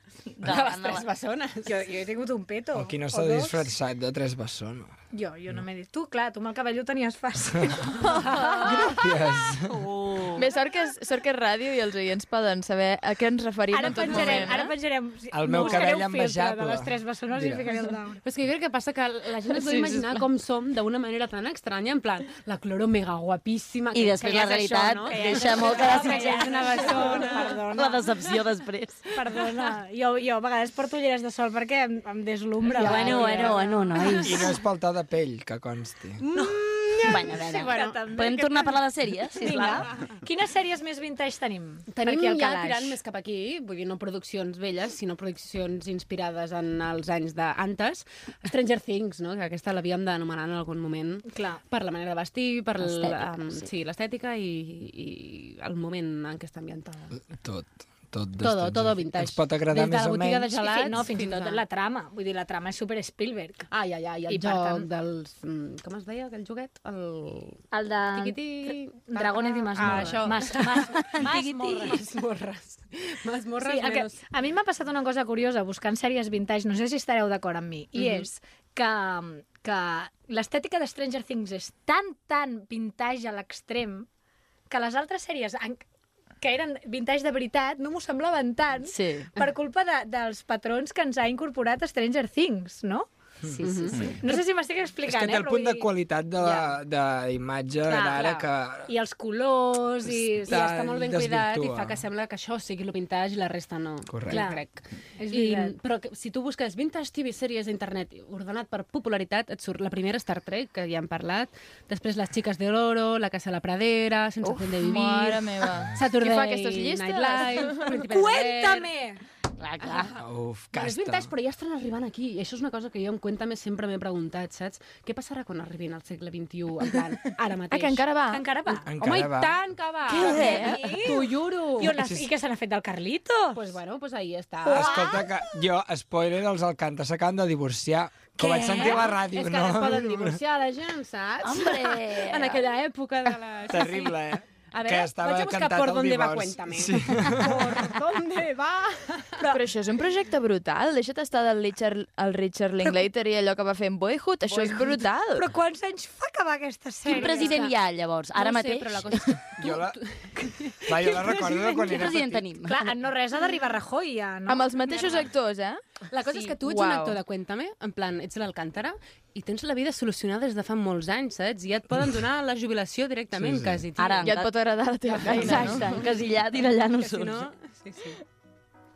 de les tres bessones. Jo, jo he tingut un peto. O qui no o s'ha dos. disfressat de tres bessones. Jo, jo no m'he dit. Tu, clar, tu amb el cabello ho tenies fàcil. Gràcies. Uh. Bé, sort que, és, sort que és ràdio i els oients poden saber a què ens referim Ara en tot penjarem, moment. eh? ara penjarem... El meu buscaré cabell un filtre envejable. De les tres bessones i Mira. ficaré el daure. Però és que jo crec que passa que la gent Sí, es sí, vol imaginar com som d'una manera tan estranya, en plan, la cloro mega guapíssima... I després la ja és realitat Això, no? que ja deixa molt que desitjar. Una bessona, perdona. La decepció després. Perdona, jo, jo a vegades porto ulleres de sol perquè em, em deslumbra. Però bueno, bueno, bueno, nois. I no és pel to de pell, que consti. Bueno, a veure. bueno, també, Podem que tornar a parlar de sèries, sisplau? Vinga. Quines sèries més vintage tenim? Tenim per aquí al ja calaix? tirant més cap aquí, vull dir, no produccions velles, sinó produccions inspirades en els anys d'antes. Stranger Things, no? que aquesta l'havíem d'anomenar en algun moment. Clar. Per la manera de vestir, per L'estètica, l'estètica um, sí. sí. l'estètica i, i el moment en què està ambientada. Tot. Tot, de Todo, Stranger todo Things. vintage. Ens pot agradar Des de la més o botiga de menys. Sí, Gelats fi- no, fins i fins tot a- la trama. Vull dir, la trama és super Spielberg. Ai, ai, ai, el I I per joc tant- dels... mm, Com es deia aquell joguet? El... El de... Tiquití... Dragones i Ah, masmorres. això. Mas, mas, masmorres. Masmorres. Masmorres Sí, sí, el que, menos... a mi m'ha passat una cosa curiosa buscant sèries vintage, no sé si estareu d'acord amb mi, i és que, que l'estètica de Stranger Things és tan, tan vintage a l'extrem que les altres sèries en, que eren vintage de veritat no m'ho semblaven tant Sí. per culpa de, dels patrons que ens ha incorporat Stranger Things, no? Sí, sí, sí. No sé si És m'estic que explicant, té eh? el punt de qualitat de, la, de imatge d'ara que... I els colors, i... I està Tan molt ben cuidat i desvirtua. fa que sembla que això sigui el vintage i la resta no. Correcte. Clar. Clar. Crec. És I, veritat. però que, si tu busques vintage TV sèries a internet ordenat per popularitat, et surt la primera Star Trek, que ja hem parlat, després Les xiques de l'oro, La casa a la pradera, Sense Uf, de vivir... Mare meva. Qui Saturday fa aquestes llistes? Night Live, Príncipe de Bel-Air. Cuéntame! Clar, clar. Uf, Bueno, és casta. vintage, però ja estan arribant aquí. I això és una cosa que jo en Cuéntame sempre m'he preguntat, saps? Què passarà quan arribin al segle XXI, en plan, ara mateix? Ah, que encara va. Encara va. Ah, eh? Encara Home, i va. tant que va! eh? Què? T'ho juro! I, on, I què se n'ha fet del Carlitos? Pues bueno, pues ahí està. Escolta, que jo, spoiler, els Alcanta s'acaben de divorciar. Que ho vaig sentir a la ràdio, És que no? es poden divorciar la gent, saps? Hombre! En aquella època de la... Terrible, eh? A veure, que estava vaig a buscar cantat por el dónde va, divorci. cuéntame. Sí. Por dónde va? Però... però això és un projecte brutal. Deixa't estar del Richard, el Richard Linklater i allò que va fer en Boyhood. Això és brutal. Però quants anys fa que va aquesta sèrie? Quin president hi ha, llavors? Ara no ho sé, mateix? però la cosa és que... Jo la... Va, jo la recordo de quan Quin era president petit. tenim? Clar, en no res ha d'arribar Rajoy, ja, no? Amb els mateixos actors, eh? La cosa sí. és que tu ets un Uau. actor de Cuéntame, en plan, ets l'Alcántara, i tens la vida solucionada des de fa molts anys, saps? I ja et poden donar la jubilació Sí, directament, sí. quasi. Tio. Ara. Ja et pot agradar la teva feina, Exacte, encasillat i allà no que si surts. no... Sí, sí.